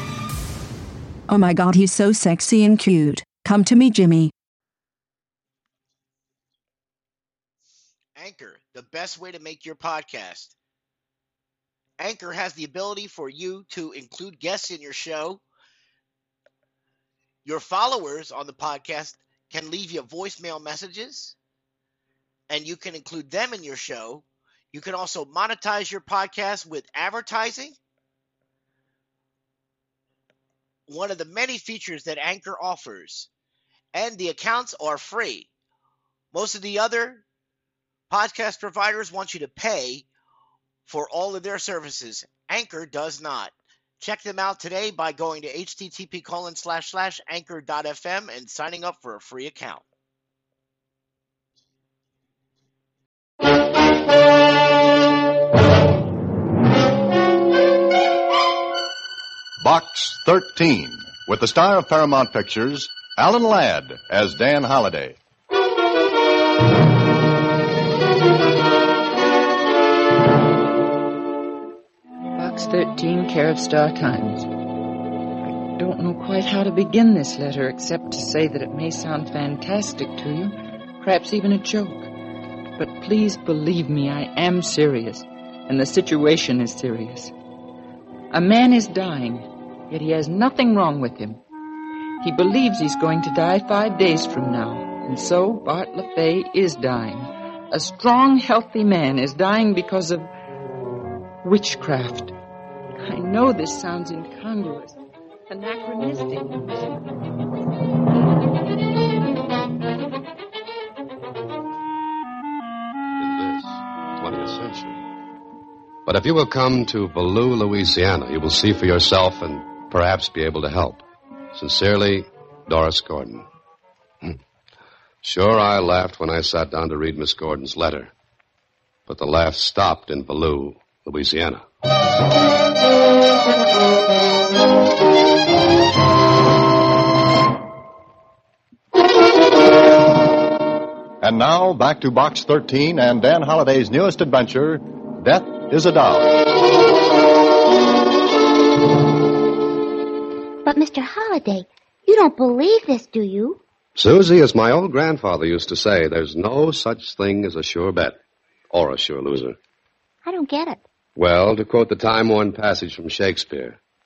Oh my god, he's so sexy and cute. Come to me, Jimmy. Anchor, the best way to make your podcast. Anchor has the ability for you to include guests in your show. Your followers on the podcast can leave you voicemail messages, and you can include them in your show. You can also monetize your podcast with advertising. One of the many features that Anchor offers, and the accounts are free. Most of the other podcast providers want you to pay for all of their services. Anchor does not. Check them out today by going to http colon slash slash anchor.fm and signing up for a free account. Box 13, with the star of Paramount Pictures, Alan Ladd, as Dan Holliday. Box 13, care of Star Times. I don't know quite how to begin this letter except to say that it may sound fantastic to you, perhaps even a joke. But please believe me, I am serious, and the situation is serious. A man is dying, yet he has nothing wrong with him. He believes he's going to die five days from now, and so Bart LaFay is dying. A strong, healthy man is dying because of witchcraft. I know this sounds incongruous, anachronistic. in this 20th century. But if you will come to Baloo, Louisiana, you will see for yourself and perhaps be able to help. Sincerely, Doris Gordon. Hmm. Sure, I laughed when I sat down to read Miss Gordon's letter, but the laugh stopped in Baloo, Louisiana. And now, back to Box 13 and Dan Holliday's newest adventure, Death is a Doll. But, Mr. Holliday, you don't believe this, do you? Susie, as my old grandfather used to say, there's no such thing as a sure bet or a sure loser. I don't get it. Well, to quote the time worn passage from Shakespeare,